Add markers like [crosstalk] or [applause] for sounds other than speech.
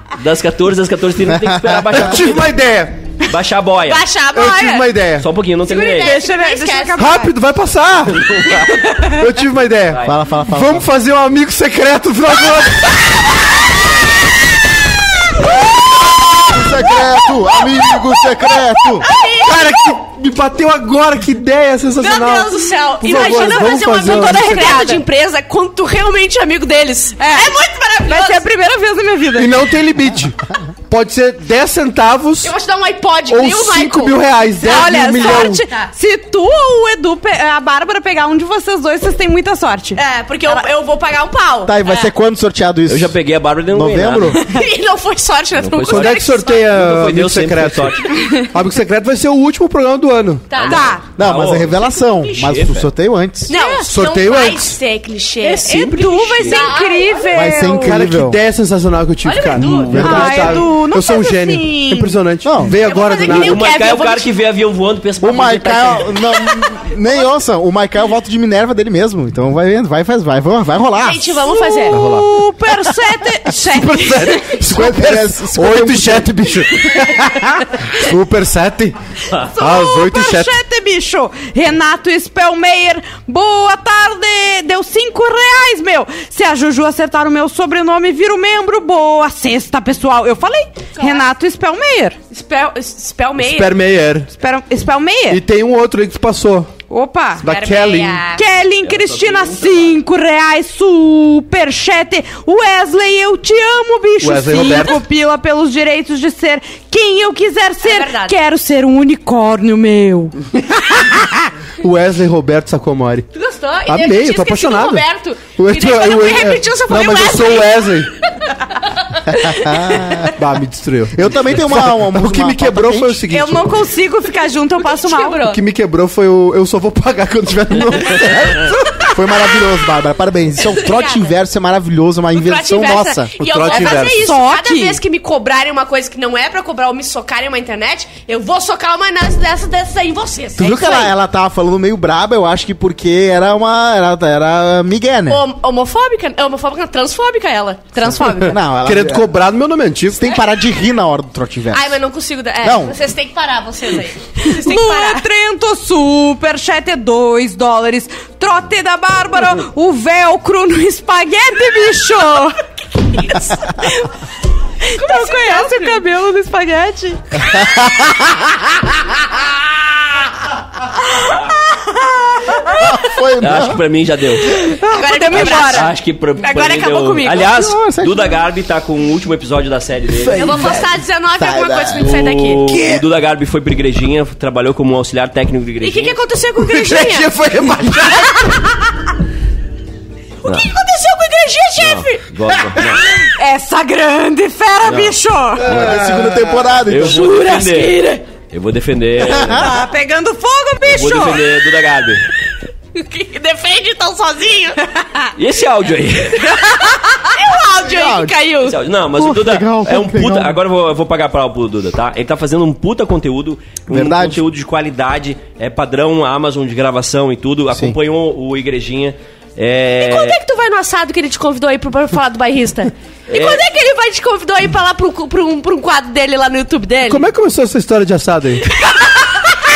Das 14 às 14h30 tem que esperar Eu baixar, tive [laughs] uma ideia. baixar a boia. Baixa a é. boia. Eu tive uma ideia. Só um pouquinho, não terminei. ideia. Deixa, eu- Não deixa eu esquece. acabar. Rápido, vai passar. Eu tive uma ideia. Fala, fala, fala. Vamos fazer um amigo secreto no final do [laughs] ano. Amigo secreto! Amigo secreto! Cara, que me bateu agora, que ideia Meu sensacional. Deus do céu. Por favor, Imagina vamos fazer uma fazer uma mentora lista. secreta de empresa quando tu realmente é amigo deles. É, muito maravilhoso. Vai ser a primeira vez na minha vida. E não tem limite. Pode ser 10 centavos Eu um. vou te dar um iPod, ou mil, 5 Michael. mil reais. 10 Olha, mil, milhão. sorte. Tá. Se tu ou o Edu, pe- a Bárbara pegar um de vocês dois, vocês têm muita sorte. É, porque eu, eu vou pagar um pau. Tá, e vai ser quando sorteado isso? Eu já peguei a Bárbara e não ganhei Novembro? nada. [laughs] e não foi sorte, né? Não foi Quando é que sorteia Foi amigo Deus sempre foi secreto? sorte. [laughs] amigo secreto vai ser o último programa do ano. Tá. Não, mas Ah, ô, é revelação. que clichê, Mas o velho. sorteio antes. Não, Sorteio não vai antes. ser clichê. É É Edu vai ser incrível. Vai ser Cara, que incrível. ideia sensacional que eu tive, Olha o cara. Edu. Hum, verdade, Ah, sabe? Edu, não eu sou um faz gênio. assim. Impressionante. Não. Veio Eu vou agora do fazer nada. que nem um O Maikai é Eu o vou cara te- que vê avião voando e pensa... O "Pô, mas ele tá Maikai, não, nem ouça, o Maikai volta de Minerva dele mesmo. Então vai vendo, vai, faz, vai, vai, vai rolar. Gente, vamos fazer. Tá Super [laughs] sete. sete. Super, super, 8 e 7, [laughs] bicho. Super 7. Às 8 e 7. Superchete, bicho! Renato Spellmeier, boa tarde! Deu cinco reais, meu! Se a Juju acertar o meu sobrenome, vira o membro. Boa sexta, pessoal! Eu falei, Renato Spellmeier. Spell, spell meia. Spermeyer. Spell, Spellmeier. E tem um outro aí que tu passou. Opa! Da tá Espera Kelly. meia. né? Kelly Cristina, cinco reais, superchete. Wesley, eu te amo, bicho. Wesley cinco Roberto. pila pelos direitos de ser quem eu quiser ser. verdade. Quero ser um unicórnio, meu. Wesley Roberto Sacomori. Tu gostou? E Amei, tinha eu Tá tô esquecido apaixonado. O Roberto. O e daí, quando eu fui o- repetir, eu só Não, falei mas eu sou o Wesley. Wesley. bah, me destruiu. Eu também tenho uma. uma- o que uma me pauta quebrou foi o quente. seguinte. Eu não consigo ficar junto, [laughs] eu passo mal. Quebrou. O que me quebrou foi o eu só vou pagar quando tiver no nome certo. Foi maravilhoso, Bárbara. Parabéns. Isso é um trote Obrigada. inverso, é maravilhoso, uma invenção Trote é inversa. nossa. E eu vou trote fazer inverso. isso. Só Cada que- vez que me cobrarem uma coisa que não é pra cobrar ou me socarem uma internet, eu vou socar uma análise dessa, dessa aí em vocês. Tu É viu isso que ela, aí. ela tava falando meio braba, eu acho que porque era uma. Era, era Miguel, né? Hom- Homofóbica? É Homofóbica, não, transfóbica ela. [laughs] Transfóbica. Não, ela. Querendo cobrar no meu nome antigo. [laughs] Você tem que parar de rir na hora do trote inverso. Ai, mas não consigo. dar- É, Não. Vocês têm que parar, vocês aí. Vocês têm que Lua parar. Trento Super Chat é 2 dólares. Trote da Bárbara, o velcro no espaguete, [laughs] bicho! Tu conhece o cabelo do espaguete? Foi né? Eu acho que pra mim já deu. Agora podemos ir embora. Acho que pra, pra Agora mim acabou deu. comigo. Aliás, é Nossa, Duda Garbi tá com o último episódio da série dele. Eu vou postar 19 Sai alguma daí. coisa pra gente sair daqui. O- O Duda Garbi foi pra igrejinha, trabalhou como auxiliar técnico de E o que, que igrejinha. aconteceu com o O Igrejinha Igrejinha? foi rebaixado. O que, aconteceu com o Igrejinha, chefe? Essa grande fera, bicho! É segunda temporada. Eu então. vou defender. Eu vou defender. Eu Tá pegando fogo, vou bicho! defender Duda Garbi. Que [laughs] defende tão sozinho? E esse áudio aí? O áudio aí que caiu. Esse áudio- Não, mas o Pô, Duda legal, é um puta. legal. Agora eu vou, eu vou pagar pra pro Duda, tá? Ele tá fazendo um puta conteúdo. Um Verdade. conteúdo de qualidade. É padrão Amazon de gravação e tudo. Acompanhou o Igrejinha. É... Quando é que tu vai no assado que ele te convidou aí pro- pra falar do bairrista? E quando é que ele vai te convidou aí pra lá pro, pro, um, pra um quadro dele lá no YouTube dele? Como é que começou essa história de assado aí?